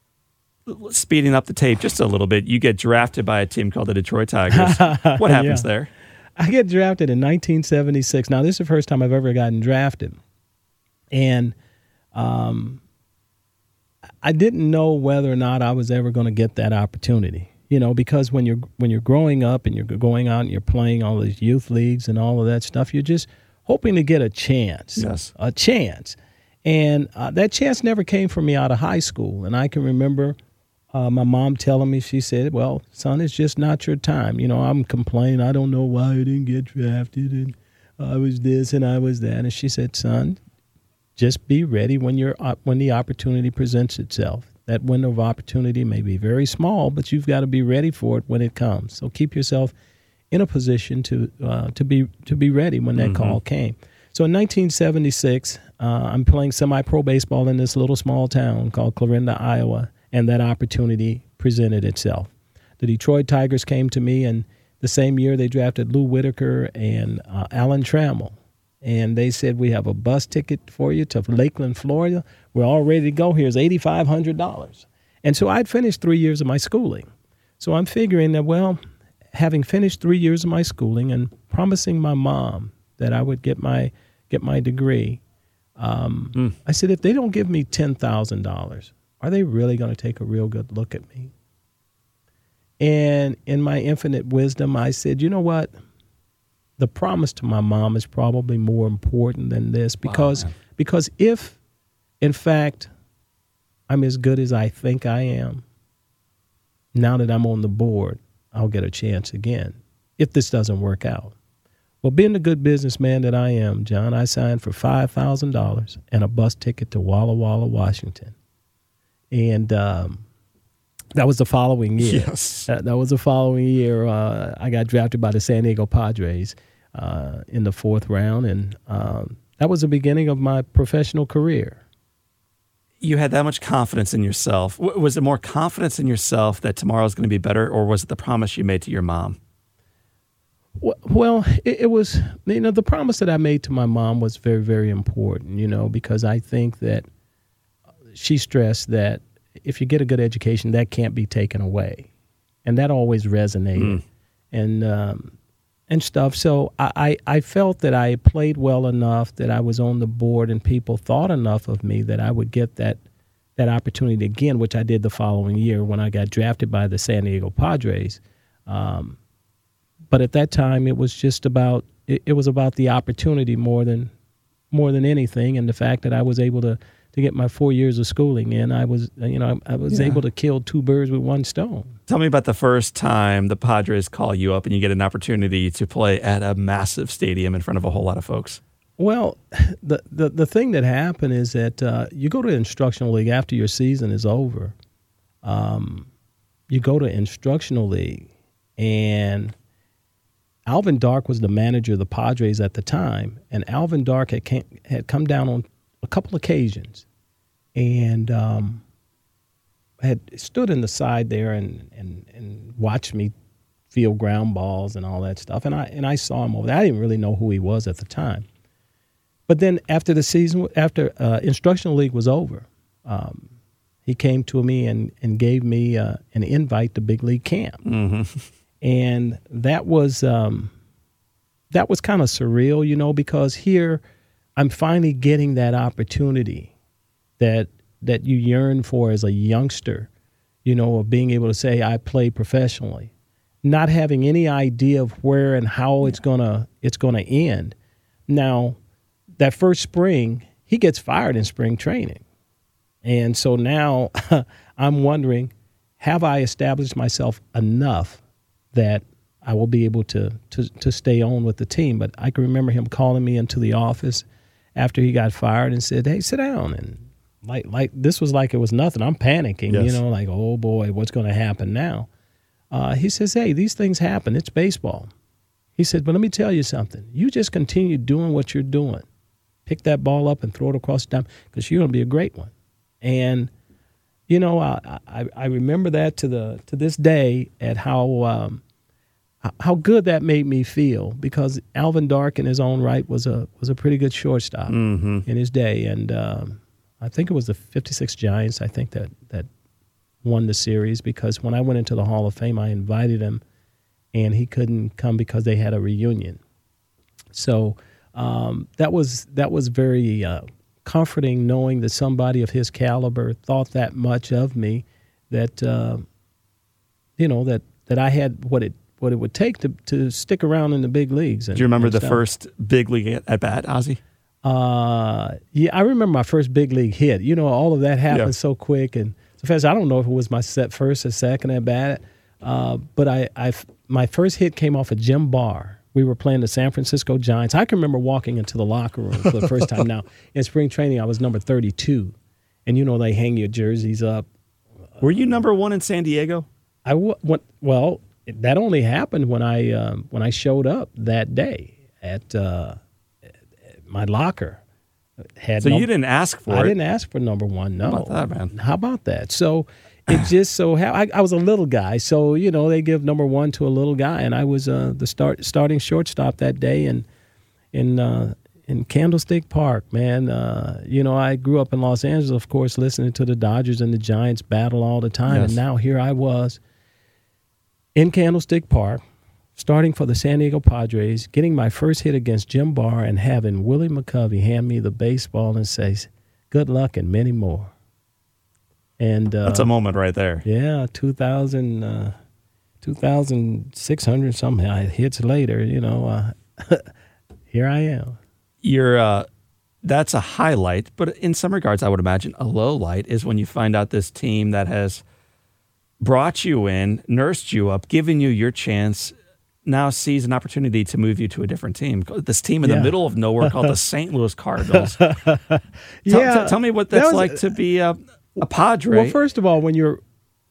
Speeding up the tape just a little bit, you get drafted by a team called the Detroit Tigers. what happens Yeah. there? I get drafted in 1976. Now, this is the first time I've ever gotten drafted. And um, I didn't know whether or not I was ever going to get that opportunity. You know, because when you're when you're growing up and you're going out and you're playing all these youth leagues and all of that stuff, you're just hoping to get a chance. Yes. A chance. And uh, that chance never came for me out of high school. And I can remember uh, my mom telling me, she said, Well, son, it's just not your time. You know, I'm complaining. I don't know why I didn't get drafted and I was this and I was that. And she said, Son, just be ready when you're uh, when the opportunity presents itself. That window of opportunity may be very small, but you've got to be ready for it when it comes. So keep yourself in a position to uh, to be to be ready when that call came. So in 1976, uh, I'm playing semi-pro baseball in this little small town called Clarinda, Iowa, and that opportunity presented itself. The Detroit Tigers came to me, and the same year they drafted Lou Whitaker and uh, Alan Trammell. And they said, We have a bus ticket for you to Lakeland, Florida. We're all ready to go. Here's $8,500. And so I'd finished three years of my schooling. So I'm figuring that, well, having finished three years of my schooling and promising my mom that I would get my get my degree, um, I said, if they don't give me ten thousand dollars, are they really going to take a real good look at me? And in my infinite wisdom, I said, you know what? The promise to my mom is probably more important than this because man. because if, in fact, I'm as good as I think I am, now that I'm on the board, I'll get a chance again if this doesn't work out. Well, being the good businessman that I am, John, I signed for $5,000 and a bus ticket to Walla Walla, Washington. And um, that was the following year. Yes. That, that was the following year. Uh, I got drafted by the San Diego Padres uh, in the fourth round. And um, that was the beginning of my professional career. You had that much confidence in yourself. W- was it more confidence in yourself that tomorrow's going to be better, or was it the promise you made to your mom? Well- Well, it, it was, you know, the promise that I made to my mom was very, very important, you know, because I think that she stressed that if you get a good education, that can't be taken away. And that always resonated and, um, and stuff. So I, I, I felt that I played well enough that I was on the board and people thought enough of me that I would get that, that opportunity again, which I did the following year when I got drafted by the San Diego Padres. Um, but at that time it was just about it, it was about the opportunity more than more than anything and the fact that I was able to to get my four years of schooling in I was you know I, I was Yeah. able to kill two birds with one stone Tell me about the first time the Padres call you up and you get an opportunity to play at a massive stadium in front of a whole lot of folks. well the the, the thing that happened is that uh, you go to instructional league after your season is over um, you go to instructional league and Alvin Dark was the manager of the Padres at the time, and Alvin Dark had came, had come down on a couple occasions, and um, had stood in the side there and, and, and watched me field ground balls and all that stuff. And I and I saw him over there. I didn't really know who he was at the time, but then after the season, after uh, instructional league was over, um, he came to me and and gave me uh, an invite to big league camp and that was um, that was kind of surreal, you know, because here I'm finally getting that opportunity that that you yearn for as a youngster, you know, of being able to say I play professionally, not having any idea of where and how it's gonna it's gonna end. Now, that first spring, he gets fired in spring training. And so now I'm wondering, have I established myself enough that I will be able to, to to stay on with the team? But I can remember him calling me into the office after he got fired and said, "Hey, sit down." And like like this was like it was nothing. I'm panicking, you know, like oh boy, what's going to happen now? Uh, he says, "Hey, these things happen. It's baseball." He said, "But let me tell you something. You just continue doing what you're doing. Pick that ball up and throw it across the diamond because you're going to be a great one." And you know, I, I, I remember that to the to this day at how um, how good that made me feel because Alvin Dark in his own right was a was a pretty good shortstop Mm-hmm. in his day, and um, I think it was the '56 Giants. I think that that won the series because when I went into the Hall of Fame, I invited him, and he couldn't come because they had a reunion. So um, that was that was very uh, comforting knowing that somebody of his caliber thought that much of me, that uh, you know that that I had what it what it would take to to stick around in the big leagues. And, Do you remember the stuff. first big league at, at bat, Ozzie? Uh, yeah, I remember my first big league hit. You know, all of that happened Yeah. so quick and so fast. I don't know if it was my set first or second at bat, uh, but I, I, my first hit came off of Jim Barr. We were playing the San Francisco Giants. I can remember walking into the locker room for the first time. Now in spring training, I was number thirty-two, and you know they hang your jerseys up. Were you number one in San Diego? I w- went, well, that only happened when I um, when I showed up that day at uh, my locker. Had So no- you didn't ask for I it. didn't ask for number one. No, How about that, man? How about that? So it just so ha- I, I was a little guy, so you know they give number one to a little guy, and I was uh, the start starting shortstop that day, and in uh, in Candlestick Park, man. Uh, you know I grew up in Los Angeles, of course, listening to the Dodgers and the Giants battle all the time, Yes. and now here I was in Candlestick Park. Starting for the San Diego Padres, getting my first hit against Jim Barr, and having Willie McCovey hand me the baseball and say, "Good luck and many more." And uh, That's a moment right there. yeah, 2,000, uh, 2,600 something hits later, you know, uh, here I am. You're uh, that's a highlight, but in some regards, I would imagine a low light is when you find out this team that has brought you in, nursed you up, given you your chance, now sees an opportunity to move you to a different team. This team in Yeah. the middle of nowhere called the St. Louis Cardinals. Tell, tell- tell me what that that's was- like to be a, a Padre. Well, first of all, when you're